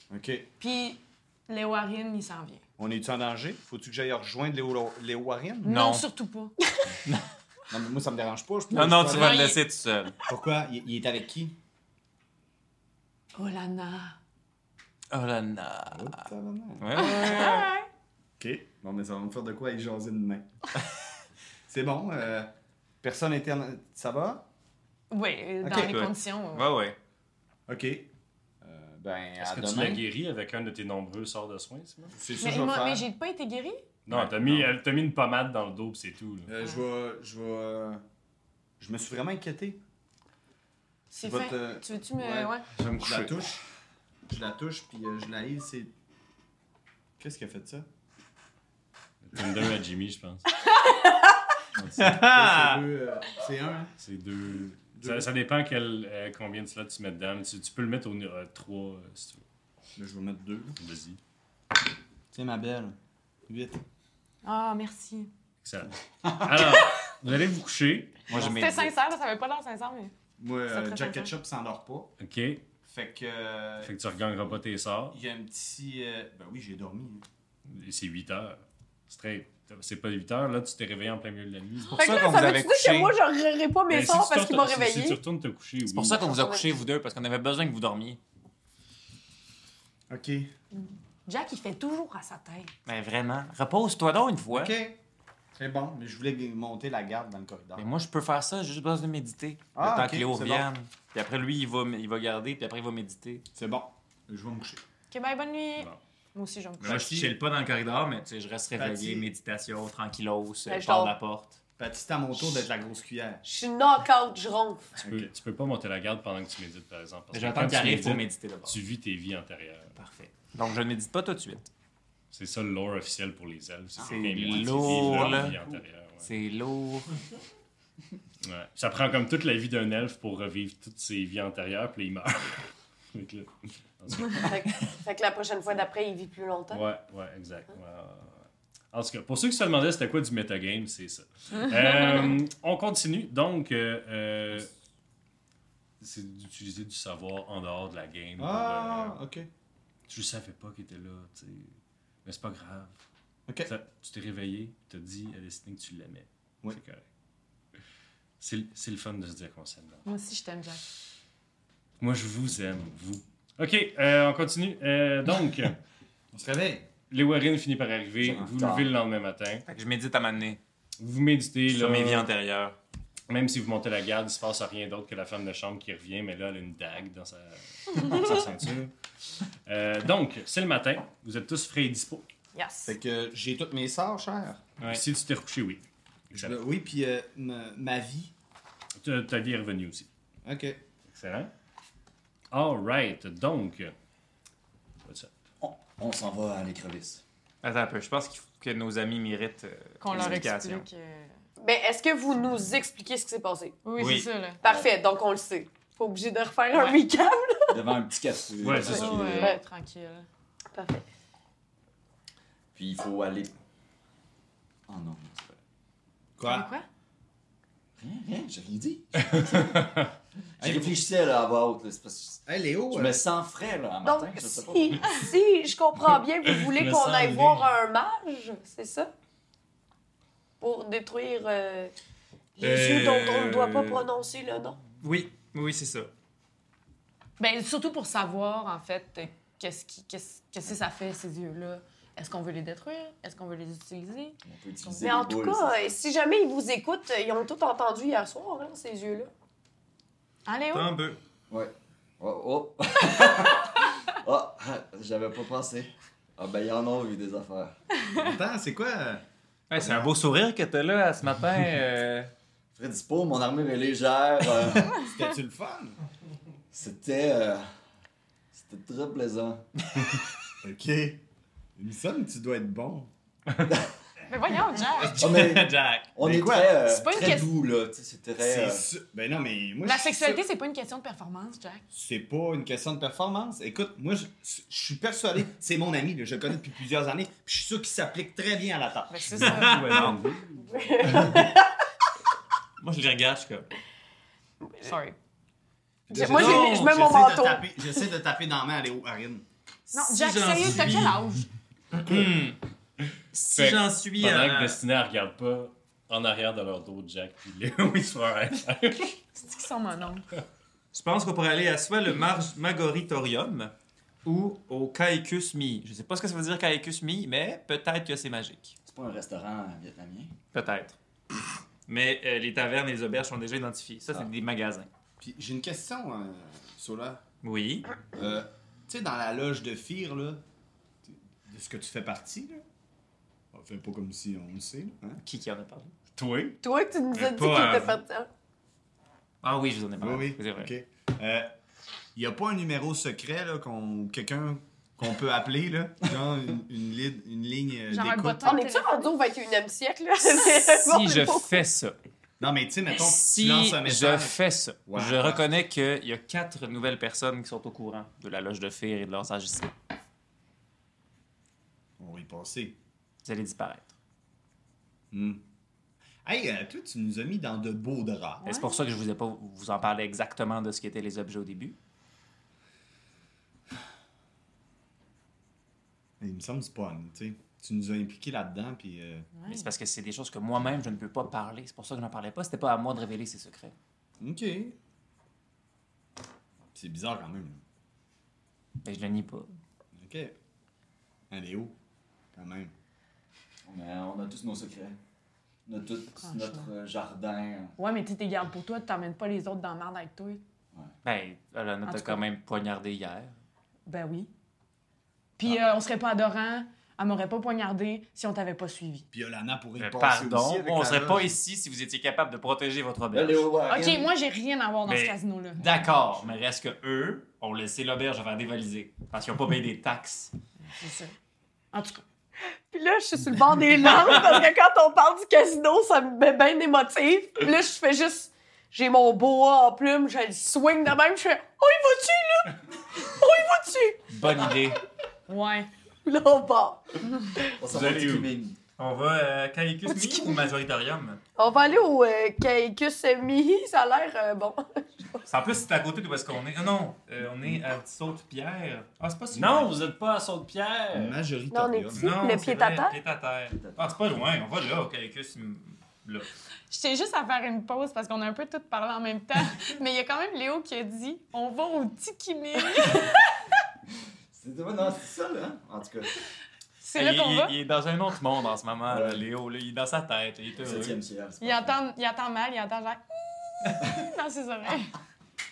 ok. Puis, les Warren, il s'en vient. On est-tu en danger? Faut-tu que j'aille rejoindre les, Olo- les Warren? Non. surtout pas. Non, mais moi, ça me dérange pas. Je peux- Non, non, je tu peux vas aller. le laisser tout seul. Pourquoi? Il, il est avec qui? Oh, Lana. Oh là là. Oh, tabarnak. Ouais, ouais, ouais. Ok. Bon, mais ça va me faire de quoi aller jaser demain. C'est bon. euh, personne était en- Ça va? Oui, euh, dans Ok, les ouais. conditions. euh, Ouais, ouais. Ok. Euh, ben, Est-ce à que tu l'as demain. guéri avec un de tes nombreux sorts de soins, Simon? C'est ça Mais, que je vais moi- mais faire. j'ai pas été guérie? Non, t'as mis, elle t'a mis une pommade dans le dos, pis c'est tout. là. Euh, je vais... Je vais... euh, Je me suis vraiment inquiété. C'est Votre, fait. euh, Tu veux-tu me. ouais. ouais. Je vais me Je la coucher. touche. Je la touche, puis euh, je la hisse, c'est... Qu'est-ce qui a fait ça? Thunder à Jimmy, je pense. C'est deux, euh, C'est un, hein? C'est deux. Deux. Ça, ça dépend quel, euh, combien de slots tu mets dedans. mais Tu, tu peux le mettre au 3 euh, si tu veux. Là, je vais mettre deux. Vas-y. Tiens, ma belle. Huit. Ah, merci. Excellent. Alors, vous allez vous coucher. Moi, je C'était mets. sincère, là, ça avait pas l'air sincère, mais. Moi, C'est euh, très Jack sympa. Ketchup s'endort pas. OK? Fait Fait que. euh, que tu regagneras pas tes sorts. Il y a un petit. euh, Ben oui, j'ai dormi. hein. Et C'est 8 heures. C'est très- C'est pas 8 heures. Là, tu t'es réveillé en plein milieu de la nuit. C'est pour Fait que ça là, qu'on ça vous veut-tu avait dire que couché. moi, je reverrai pas mes Ben, si sorts tu Oh, parce qu'il retournes- si- m'a Si tu réveillé? retournes te coucher, C'est pour ça qu'on vous a couché, vous deux, parce qu'on avait besoin que vous dormiez. Ok. Jack, il fait toujours à sa tête. Mais Ben, vraiment, repose-toi donc une fois. Ok. C'est bon, mais je voulais monter la garde dans le corridor. Mais moi, je peux faire ça, j'ai juste besoin de méditer. Ah, le temps ok, que Léo c'est revienne. Puis après, lui, il va, il va garder, puis après, il va méditer. C'est bon. Je vais me coucher. Ok, bye, bonne nuit. Bon. Moi aussi, je vais me coucher. Moi, je Patty. chill pas dans le corridor, mais tu sais, je reste réveillé, Patty. méditation, tranquillos, Ben, je je pars de dors. la porte. Patty, c'est à mon tour d'être la grosse cuillère. Je suis knock-out, je ronfle. Tu peux, tu peux pas monter la garde pendant que tu médites, par exemple. Parce que J'attends quand tu qu'il arrive pour médites, méditer d'abord. tu vis tes vies antérieures. Parfait. Donc, je ne médite pas tout de suite. C'est ça le lore officiel pour les elfes. Ah, quand C'est ils méditent, ils vivent lourd, leur là. vie antérieure, ouais. C'est lourd. Ouais. Ça prend comme toute la vie d'un elfe pour revivre toutes ses vies antérieures, puis là, il meurt. Fait que là- En tout Fait que, fait que la prochaine fois d'après, il vit plus cas, longtemps. ouais, ouais, exact. Ouais, ouais, ouais. En tout cas, pour ceux qui se demandaient c'était quoi du metagame, c'est ça. Euh, on continue. Donc, euh, euh, c'est d'utiliser du savoir en dehors de la game. pour, Ah, euh, ok. tu le savais pas qu'il était là, tu sais. Mais c'est pas grave. Ok. Ça- tu t'es réveillé, tu t'as dit à Destiny que tu l'aimais. Ouais. C'est correct. C'est le- C'est le fun de se dire qu'on s'aime. dans Moi aussi, je t'aime, Jack. Moi, je vous aime, vous. OK, euh, on continue. Euh, donc, On se réveille. les Warren finit par arriver. J'ai un Vous retard. levez le lendemain matin. Fait que je médite à m'amener Vous méditez. sur Là, mes vies antérieures. même si vous montez la garde, il se passe rien d'autre que la femme de chambre qui revient, mais là, elle a une dague dans sa, dans sa ceinture. Euh, donc, c'est le matin. Vous êtes tous frais et dispo. Yes. Fait que j'ai toutes mes sorts, cher. Puis Si tu t'es recouché, oui. Je Excellent. veux- Oui, puis euh, ma ma vie. Ta ta vie est revenue aussi. Ok. Excellent. All right. Donc, what's up? On, on s'en va à l'écrevisse. Attends un peu, je pense qu'il faut que nos amis méritent euh, Qu'on une leur explication. explique. euh, Ben, est-ce que vous nous expliquez ce qui s'est passé? Oui, Oui. c'est ça, là. Parfait, donc on le sait. Faut obligé de refaire un Ouais. recap. devant un petit café. Ouais, c'est Ouais, ça. ouais, Ouais. euh, tranquille. Parfait. Puis il faut aller. Oh non, c'est pas- Mais Quoi? Rien, rien, Hein, j'ai rien dit. Je réfléchissais là, à voix haute. là, c'est parce Hey Léo, que je euh, me sens frais là, un Donc, matin. Je sais pas. si, si je comprends bien, vous Je voulez me qu'on sens aille lié. voir un mage, c'est ça? Pour détruire euh, les Euh, yeux dont on ne doit pas prononcer le nom. Oui, oui, c'est ça. Ben, surtout pour savoir, en fait, euh, qu'est-ce qui, qu'est-ce, qu'est-ce que ça fait, ces yeux-là. Est-ce qu'on veut les détruire? Est-ce qu'on veut les utiliser? On peut utiliser Mais en les tout boules, cas, c'est euh, si jamais ils vous écoutent, euh, ils ont tout entendu hier soir, hein, ces yeux-là. Allez, Attends un peu. ça. Ouais. Oh, oh. oh, j'avais pas pensé. Ah ben, il y en a eu des affaires. attends, c'est quoi? euh, Ouais, c'est un beau sourire que t'as là ce matin. euh. Fred Dispo, mon armure est légère. euh, C'était-tu le fun? C'était. euh, C'était très plaisant. Ok. Il me semble que tu dois être bon. Mais voyons, Jack! Ah, mais Jack. on Mais est quoi? très, euh, C'est pas une très question- doux, là. tu sais, C'est très. C'est euh, su- Ben non, mais moi. La je suis sexualité, c'est pas une question de performance, Jack. c'est pas une question de performance. Écoute, moi, je, je suis persuadé, c'est mon ami, là, je le connais depuis plusieurs années, puis je suis sûr qu'il s'applique très bien à la table. Ben, c'est ça. Ouais, non. Moi, je les regarde, je suis comme. Sorry. Moi, j'ai- Non, je mets j'essaie mon de manteau. taper- J'essaie de taper dans la main à Léo Arine. Non, Si Jack, j'en sérieux, t'as suis- quel âge? Si Fait j'en suis. Pendant que à- Destina ne regarde pas en arrière de leur dos, Jack, puis Léo, ils se font arrêter. C'est qui sont mon oncle? Je pense qu'on pourrait aller à soit le Mar- Magoritorium ou au Caicus Mi. Je sais pas ce que ça veut dire Caicus Mi, mais peut-être que c'est magique. C'est pas un restaurant vietnamien. Peut-être. Mais euh, les tavernes et les auberges sont déjà identifiées. Ça, c'est Ah. des magasins. Puis j'ai une question, euh, Sola. Oui. Euh, tu sais, dans la loge de Fire, là, de ce que tu fais partie, là. On fait pas comme si on le sait, là. hein? Qui qui en a parlé? Toi? Toi, tu nous as dit pas, qu'il était hein. euh, parti. Ah oui, je vous en ai parlé. Oui, oui. C'est vrai. OK. Euh, y a pas un numéro secret, là, qu'on, ou quelqu'un qu'on peut appeler, là? Genre une, une, li- une ligne euh, Genre un d'écoute. botton. On est-tu rendu au 21e siècle? là? Si je Bon, fais ça, Non, mais tu sais, mettons, tu si lances un je message. fais ça, Ouais. je reconnais qu'il y a quatre nouvelles personnes qui sont au courant de la loge de Fire et de leurs agissements. On va y passer. Vous allez disparaître. Hmm. Hey, euh, toi, tu nous as mis dans de beaux draps. Et C'est pour ça que je vous ai pas vous en parlé exactement de ce qu'étaient les objets au début. Il me semble que c'est pas à nous, tu sais. Tu nous as impliqués là-dedans, puis... euh, Mais c'est parce que c'est des choses que moi-même, je ne peux pas parler. C'est pour ça que je n'en parlais pas. C'était pas à moi de révéler ses secrets. OK. C'est bizarre quand même. là. Mais Ben, je ne nie pas. OK. Hein, Léo, quand même. Mais on a tous nos secrets. On a tous Ah, Franchement. notre euh, jardin. Ouais, mais tu t'es garde pour toi, t'emmènes pas les autres dans la merde avec toi. Ben, En Alana t'a tout cas. quand même poignardé hier. Ben oui. Puis Ah. euh, on serait pas adorant, elle m'aurait pas poignardé si on t'avait pas suivi. Puis Olana pourrait y Euh, passer aussi pardon, avec on la serait loge. pas ici si vous étiez capable de protéger votre auberge. Ok, moi j'ai rien à voir dans Mais- ce casino-là. D'accord, mais reste que eux ont laissé l'auberge à faire dévaliser parce qu'ils n'ont pas payé des taxes. C'est ça. En tout cas. Puis là, je suis sur le bord des larmes parce que quand on parle du casino, ça me met bien émotive. Puis là, je fais juste. J'ai mon boa en plume, je le swing de même, je fais Oh, il va-tu, là Bonne idée. Ouais. Oh, il va-tu Là, on part. On s'en Vous va allez où? streaming. On va à Caïcus Mi ou Majoritorium? On va aller au euh, Caicus Mihi, ça a l'air euh, bon. En plus, c'est à côté d'où est-ce qu'on est. Ah non, euh, on est à Saute-Pierre. Ah, c'est pas si Non, loin. vous n'êtes pas à Sainte-Pierre. Non, on est Majoritairement. petit. Non, Le c'est pied à vrai, terre? pied à terre. Ah, c'est pas loin, on va là, au Caïcus. Là. Je tiens juste à faire une pause parce qu'on a un peu tout parlé en même temps. Mais il y a quand même Léo qui a dit on va au Tikimini. C'est ouais, non, c'est ça, là. hein? En tout cas, C'est Il- là qu'on il, va. il est dans un autre monde en ce moment, là, Ouais. Léo. là. il est dans sa tête. Il est heureux. 7e ciel. c'est Il pas entend, il entend mal, il entend genre Hii dans ses oreilles.